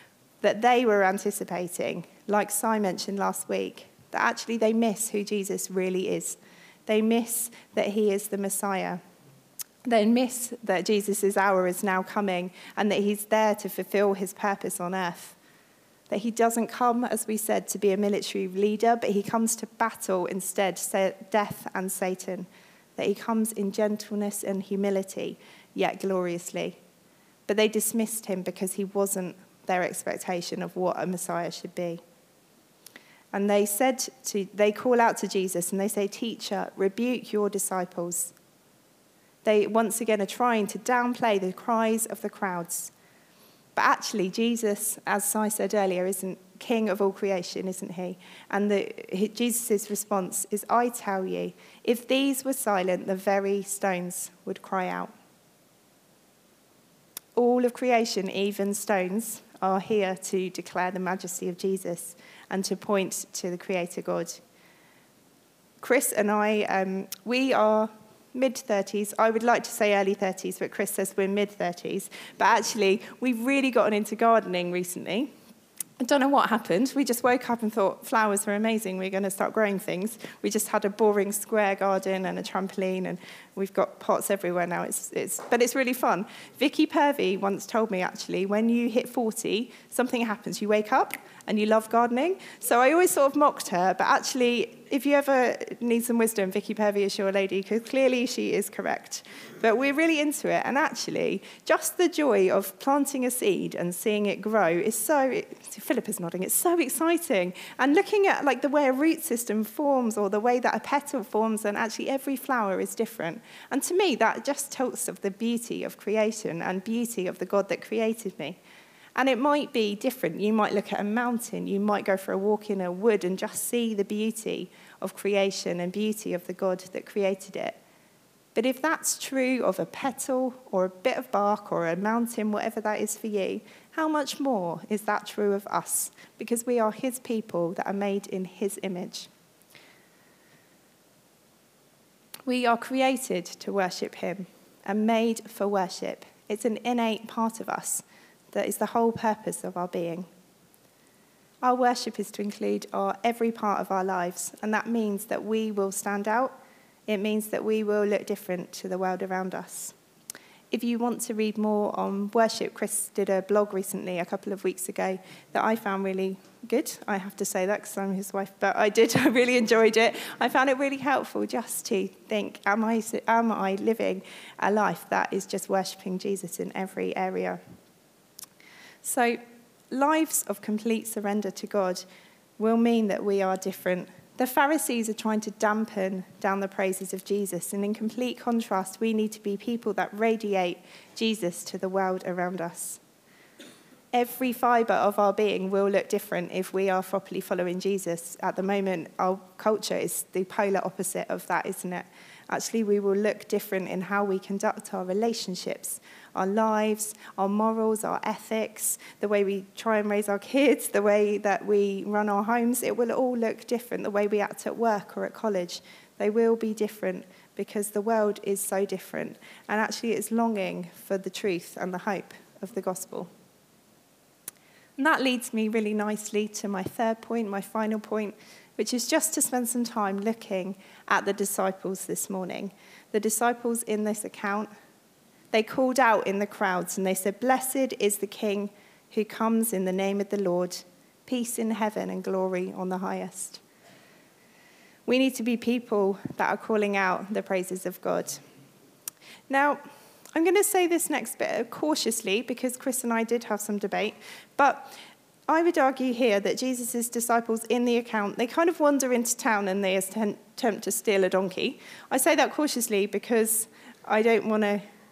that they were anticipating, like Si mentioned last week, that actually they miss who Jesus really is. They miss that he is the Messiah. They miss that Jesus' hour is now coming and that he's there to fulfill his purpose on earth. That he doesn't come, as we said, to be a military leader, but he comes to battle instead death and Satan. That he comes in gentleness and humility yet gloriously. But they dismissed him because he wasn't their expectation of what a Messiah should be. And they said to, they call out to Jesus and they say, Teacher, rebuke your disciples. They once again are trying to downplay the cries of the crowds. But actually, Jesus, as I said earlier, isn't king of all creation, isn't he? And Jesus' response is, I tell you, if these were silent, the very stones would cry out all of creation, even stones, are here to declare the majesty of Jesus and to point to the Creator God. Chris and I, um, we are mid 30s. I would like to say early 30s, but Chris says we're mid 30s. But actually, we've really gotten into gardening recently. I don't know what happened. We just woke up and thought flowers were amazing. We're going to start growing things. We just had a boring square garden and a trampoline, and we've got pots everywhere now. It's, it's, but it's really fun. Vicky Purvey once told me actually, when you hit 40, something happens. You wake up and you love gardening. So I always sort of mocked her, but actually, if you ever need some wisdom, Vicky Purvey is your lady, because clearly she is correct. But we're really into it, and actually, just the joy of planting a seed and seeing it grow is so. Philip is nodding. It's so exciting, and looking at like the way a root system forms, or the way that a petal forms, and actually every flower is different. And to me, that just tells of the beauty of creation and beauty of the God that created me. And it might be different. You might look at a mountain, you might go for a walk in a wood and just see the beauty of creation and beauty of the God that created it. But if that's true of a petal or a bit of bark or a mountain, whatever that is for you, how much more is that true of us? Because we are His people that are made in His image. We are created to worship Him and made for worship. It's an innate part of us that is the whole purpose of our being. Our worship is to include our, every part of our lives, and that means that we will stand out. It means that we will look different to the world around us. If you want to read more on worship, Chris did a blog recently, a couple of weeks ago, that I found really good. I have to say that because I'm his wife, but I did. I really enjoyed it. I found it really helpful just to think: Am I am I living a life that is just worshiping Jesus in every area so, lives of complete surrender to God will mean that we are different. The Pharisees are trying to dampen down the praises of Jesus, and in complete contrast, we need to be people that radiate Jesus to the world around us. Every fibre of our being will look different if we are properly following Jesus. At the moment, our culture is the polar opposite of that, isn't it? Actually, we will look different in how we conduct our relationships, our lives, our morals, our ethics, the way we try and raise our kids, the way that we run our homes. It will all look different. The way we act at work or at college, they will be different because the world is so different. And actually, it's longing for the truth and the hope of the gospel. And that leads me really nicely to my third point, my final point, which is just to spend some time looking at the disciples this morning. The disciples in this account, they called out in the crowds and they said, Blessed is the King who comes in the name of the Lord, peace in heaven and glory on the highest. We need to be people that are calling out the praises of God. Now, I'm going to say this next bit cautiously because Chris and I did have some debate, but I would argue here that Jesus' disciples in the account, they kind of wander into town and they attempt to steal a donkey. I say that cautiously because I don't want to